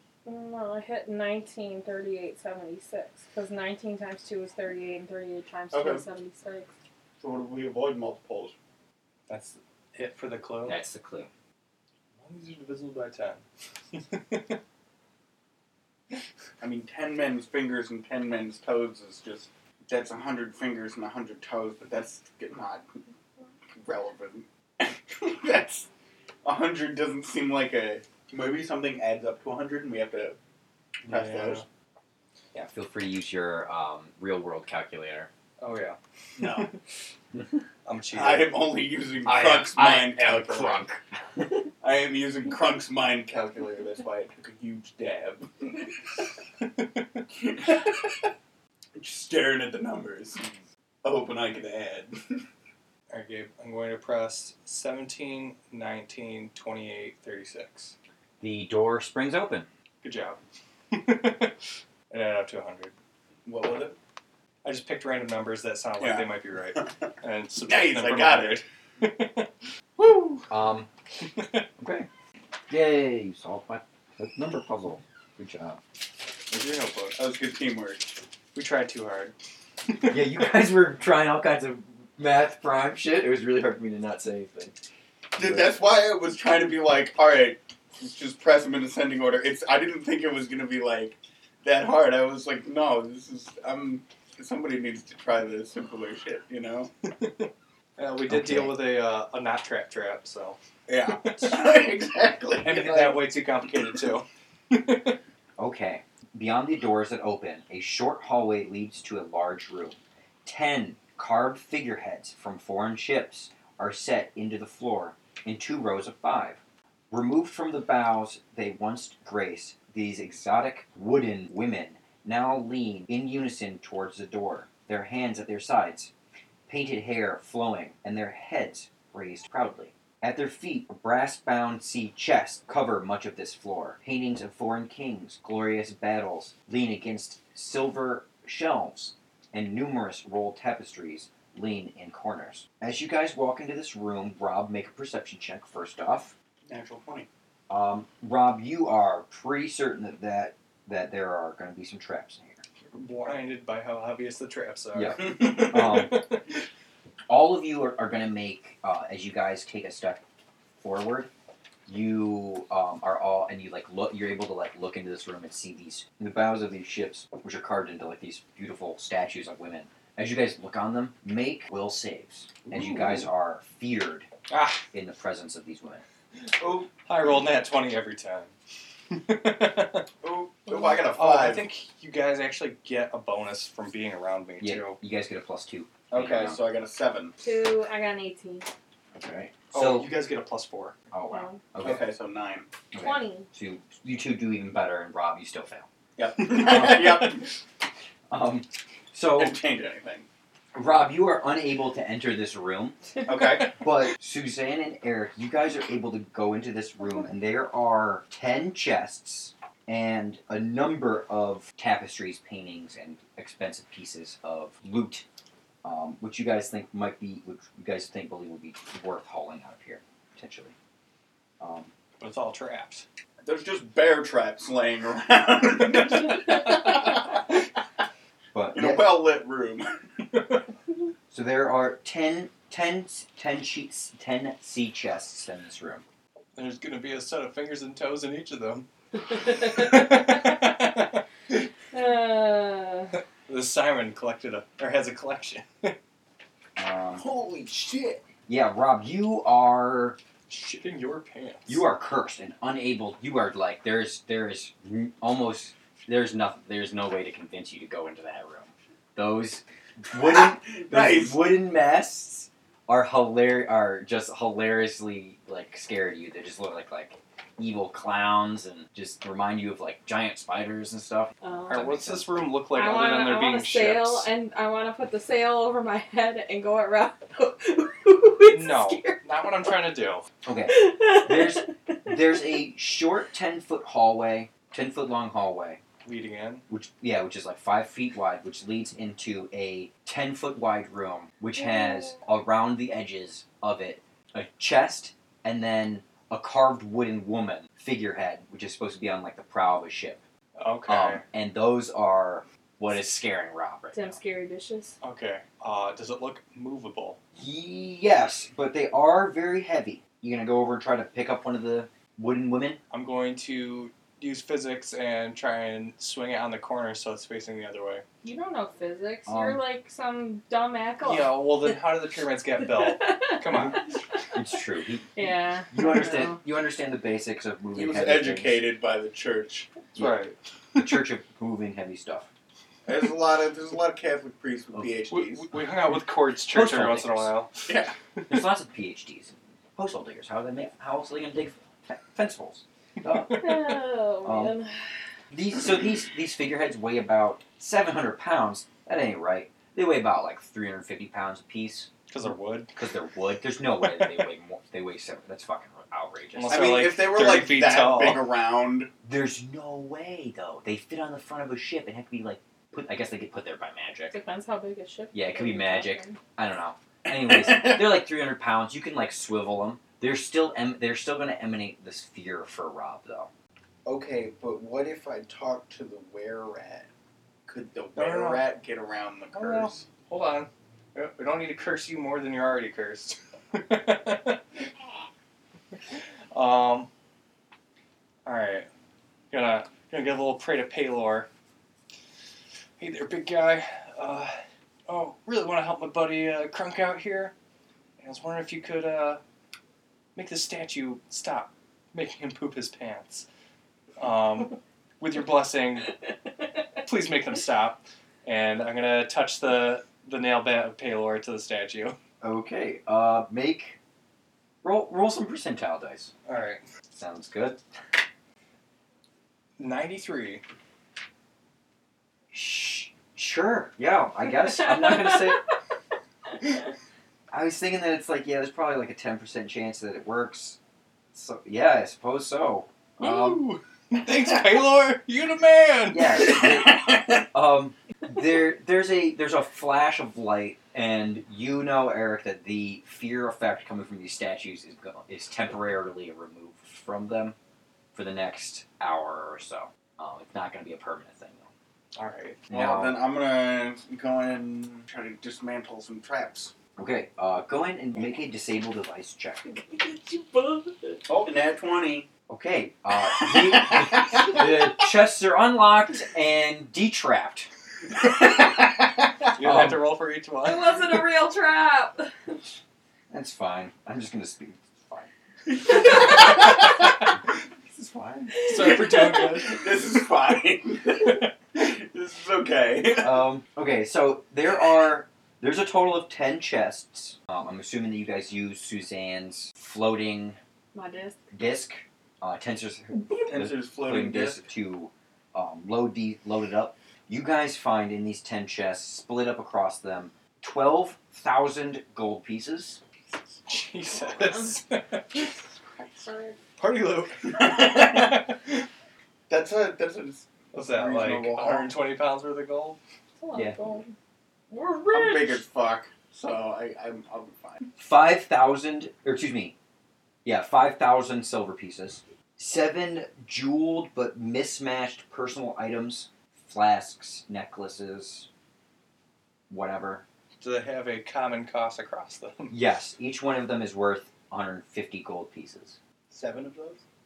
No, I hit 19, 38, 76. Because 19 times 2 is 38, and 38 times 2 is Okay. 76. So what if we avoid multiples? That's it for the clue. That's the clue. One is divisible by 10. I mean, ten men's fingers and ten men's toes is just that's a hundred fingers and a hundred toes, but that's not relevant. that's a hundred doesn't seem like a maybe something adds up to a hundred and we have to press those. Yeah, feel free to use your um, real world calculator. Oh, yeah. No, I'm a cheater. I am only using I am- Crunk's I mind am calculator. I am using Crunk's mind calculator. That's why I took a huge dab. Just staring at the numbers, hoping I can add. All right, Gabe, I'm going to press 17, 19, 28, 36. The door springs open. Good job. it added up to 100. What was it? I just picked random numbers that sound like Yeah. they might be right. And subtracted Nice, them I from got 100. it. Woo! Um, okay. Yay! You solved my the number puzzle. Good job. With your notebook. Oh, That was good teamwork. We tried too hard. yeah, you guys were trying all kinds of math prime shit. It was really hard for me to not say anything. Dude, that's why I was trying to be like, all right, let's just press them in ascending order. It's I didn't think it was gonna be like that hard. I was like, no, this is I'm somebody needs to try the simpler shit, you know? Uh, we did Okay. deal with a, uh, a not trap trap, so. Yeah, exactly. Anything Like, that way too complicated, too. Okay. Beyond the doors that open, a short hallway leads to a large room. Ten carved figureheads from foreign ships are set into the floor in two rows of five. Removed from the bows they once graced, these exotic wooden women now lean in unison towards the door, their hands at their sides, painted hair flowing, and their heads raised proudly. At their feet, a brass bound sea chest cover much of this floor. Paintings of foreign kings, glorious battles, lean against silver shelves, and numerous rolled tapestries lean in corners. As you guys walk into this room, Rob, make a perception check first off. Natural twenty. Um, Rob, you are pretty certain that, that, that there are going to be some traps in here. Blinded by how obvious the traps are. Yeah. Um, all of you are, are going to make uh, as you guys take a step forward you um, are all and you like look you're able to like look into this room and see these the bows of these ships which are carved into like these beautiful statues of women as you guys look on them make will saves as you guys are feared ah, in the presence of these women Oh, I roll nat 20 every time. oh, oh! I got a Oh, five. I think you guys actually get a bonus from being around me, yeah too. you guys get a plus two okay, so I got a seven. 2, I got an 18. okay oh, so you guys get a plus four. oh wow Um, okay, Okay, so nine. okay. 20. so you, you two do even better and rob you still fail Yep. yep. um so Didn't change anything. rob you are unable to enter this room Okay. But Suzanne and Eric, you guys are able to go into this room, and there are 10 chests and a number of tapestries, paintings, and expensive pieces of loot um, which you guys think might be, which you guys think believe would be worth hauling out of here potentially. Um, But it's all traps. There's just bear traps laying around but in a yeah, well lit room. so there are 10, 10, 10 sheets, ten sea chests in this room. There's going to be a set of fingers and toes in each of them. Uh, the Simon collected a, or has a collection. Um, Holy shit! yeah, Rob, you are Shit in your pants. you are cursed and unable. You are like there's there's n- almost there's nothing. There's no way to convince you to go into that room. Those wooden those Nice. wooden masts are hilarious. Are just hilariously like scare to you. They just look like like evil clowns and just remind you of like giant spiders and stuff. um, All right, what's this room look like I other want than to there I being want to sail ships? and I want to put the sail over my head and go around. no, not what I'm trying to do. Okay, There's There's- there's a short ten foot hallway, ten foot long hallway Leading in. which yeah, which is like five feet wide, which leads into a ten foot wide room, which has around the edges of it a chest and then a carved wooden woman figurehead, which is supposed to be on like the prow of a ship. Okay. Um, and those are what is scaring Rob right damn now. scary dishes. okay. Uh, does it look movable? Yes, but they are very heavy. You gonna go over and try to pick up one of the wooden women? I'm going to use physics and try and swing it on the corner so it's facing the other way. You don't know physics. Um, You're like some dumb Yeah. ackle. Well, then how did the pyramids get built? Come on. It's true. He, yeah. you understand. No. You understand the basics of moving. He was heavy things. educated by the church. Yeah, Right. The Church of moving heavy stuff. There's a lot of there's a lot of Catholic priests with Oh. We, PhDs. we- we hung out with Cord's church every once in a while. Yeah. There's lots of PhDs. Postal diggers. How are they make? How else are they gonna dig fe- fence poles? Uh, Oh Um, man. these so these these figureheads weigh about 700 pounds. That ain't right. They weigh about like 350 pounds apiece Because of wood. because they're wood. There's no way that they weigh more. They weigh seven. That's fucking outrageous. Unless- I So, mean, like, if they were 30 like feet that tall. big around, There's no way though. They fit on the front of a ship and have to be like put. I guess they get put there by magic. Depends how big a ship. Yeah, it could be is. magic. I don't know. Anyways, they're like 300 pounds. You can like swivel them. They're still em- they're still gonna emanate this fear for Rob though. okay, but what if I talk to the were rat? Could the No, no, no. were rat get around the No, no, no. curse? Hold on. We don't- We don't need to curse you more than you're already cursed. um. All right. Gonna gonna get a little prey to Paylor. Hey there, big guy. Uh, oh, really want to help my buddy uh, Crunk out here. And I was wondering if you could uh, make the statue stop making him poop his pants. Um, with your blessing, please make them stop. And I'm gonna touch the the nail bat of Paylor to the statue. Okay. Uh, make roll roll some percentile dice. All right, Sounds good. ninety three. Sh- sure. Yeah. I guess I'm not gonna say. I was thinking that it's like yeah, there's probably like a ten percent chance that it works. So yeah, I suppose so. Um, Woo! Thanks, Paylor. You the man. Yeah. um, there there's a there's a flash of light, and you know, Eric, that the fear effect coming from these statues is go- is temporarily removed from them for the next hour or so. Um, it's not going to be a permanent thing. Though. All right. Now- Well, then I'm gonna go in and try to dismantle some traps. Okay, uh, go in and make a disable device check. you both. Oh, nat twenty. Okay, uh, the, Uh, the chests are unlocked and detrapped. You don't have to roll for each It one. wasn't a real trap. That's fine. I'm just going to speak. It's fine. This is fine. Sorry for doing good. this is fine. this is okay. Um, okay, so there are there's a total of ten chests. Um, I'm assuming that you guys use Suzanne's floating My disc. disc, uh, tensors Tensor's floating floating disc. disc to um, load the load it up. You guys find in these ten chests, split up across them, twelve thousand gold pieces. Jesus. Um, Sorry. Party loop. That's a that's a What's that like? Reasonable. 120 pounds worth of gold. It's a lot Yeah. of gold. We're I'm big rich. as fuck, so I, I'm, I'll be fine. Five thousand, or excuse me, yeah, five thousand silver pieces, seven jeweled but mismatched personal items, flasks, necklaces, whatever. Do they have a common cost across them? Yes, each one of them is worth 150 gold pieces. Seven of those?